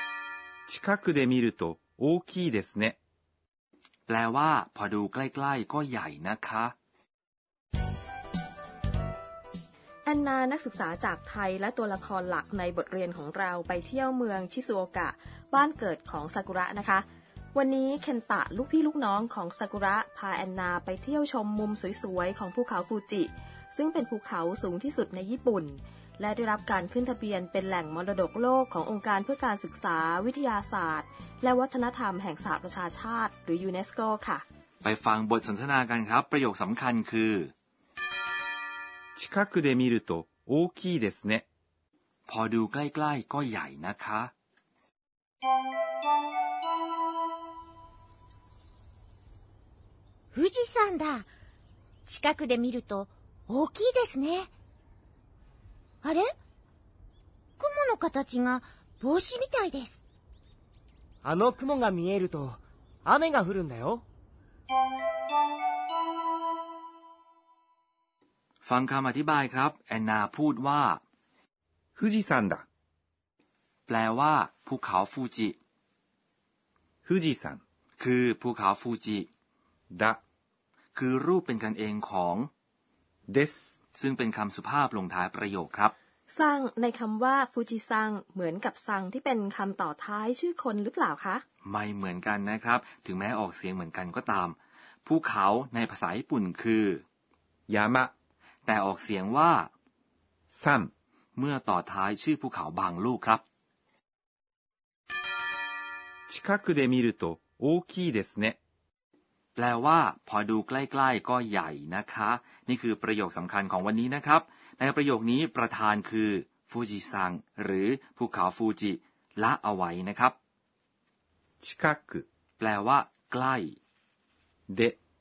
近くで見ると大きいですね。 แปลว่า พอดูใกล้ๆ ก็ใหญ่นะคะ แอนนานักศึกษาจากไทยและตัวละครหลักในบทเรียนของเราไปเที่ยวเมืองชิซูโอกะ บ้านเกิดของซากุระนะคะ วันนี้เคนตะลูกพี่ลูกน้องของซากุระพาแอนนาไปเที่ยวชมมุมสวยๆ ของภูเขาฟูจิ ซึ่งเป็นภูเขาสูงที่สุดในญี่ปุ่น และได้รับการขึ้นทะเบียนเป็นแหล่งมรดกโลกขององค์การเพื่อการศึกษาวิทยาศาสตร์ และวัฒนธรรมแห่งสหประชาชาติ หรือยูเนสโกค่ะ ไปฟังบทสนทนากันครับ ประโยคสำคัญคือ 近くで見ると大きいですね。 พอดูใกล้ๆ ก็ใหญ่นะคะ 富士山だ。近くで見ると大きいですね。あれ雲の形が帽子みたいです。あの雲が見えると雨が降るんだよ。 ฟังคำอธิบายครับ แอนนาพูดว่า 富士山だ。 แปลว่า ภูเขาฟูจิ 富士山 คือภูเขาฟูจิ だ คือรูปเป็นกันเองของ です。 ซึ่งเป็นคำสุภาพลงท้ายประโยคครับ ซังในคำว่าฟูจิซังเหมือนกับซังที่เป็นคำต่อท้ายชื่อคนหรือเปล่าคะ ไม่เหมือนกันนะครับ ถึงแม้ออกเสียงเหมือนกันก็ตาม ภูเขาในภาษาญี่ปุ่นคือ 山、 แต่ออกเสียงว่า 山。 เมื่อต่อท้ายชื่อภูเขาบางลูกครับ 近くで見ると大きいですね。 แปลว่า พอดูใกล้ๆ ก็ใหญ่นะคะ นี่คือประโยคสำคัญของวันนี้นะครับ ในประโยคนี้ประธานคือฟูจิซังหรือภูเขาฟูจิ ละเอาไว้นะครับ 近く แปลว่า ใกล้ で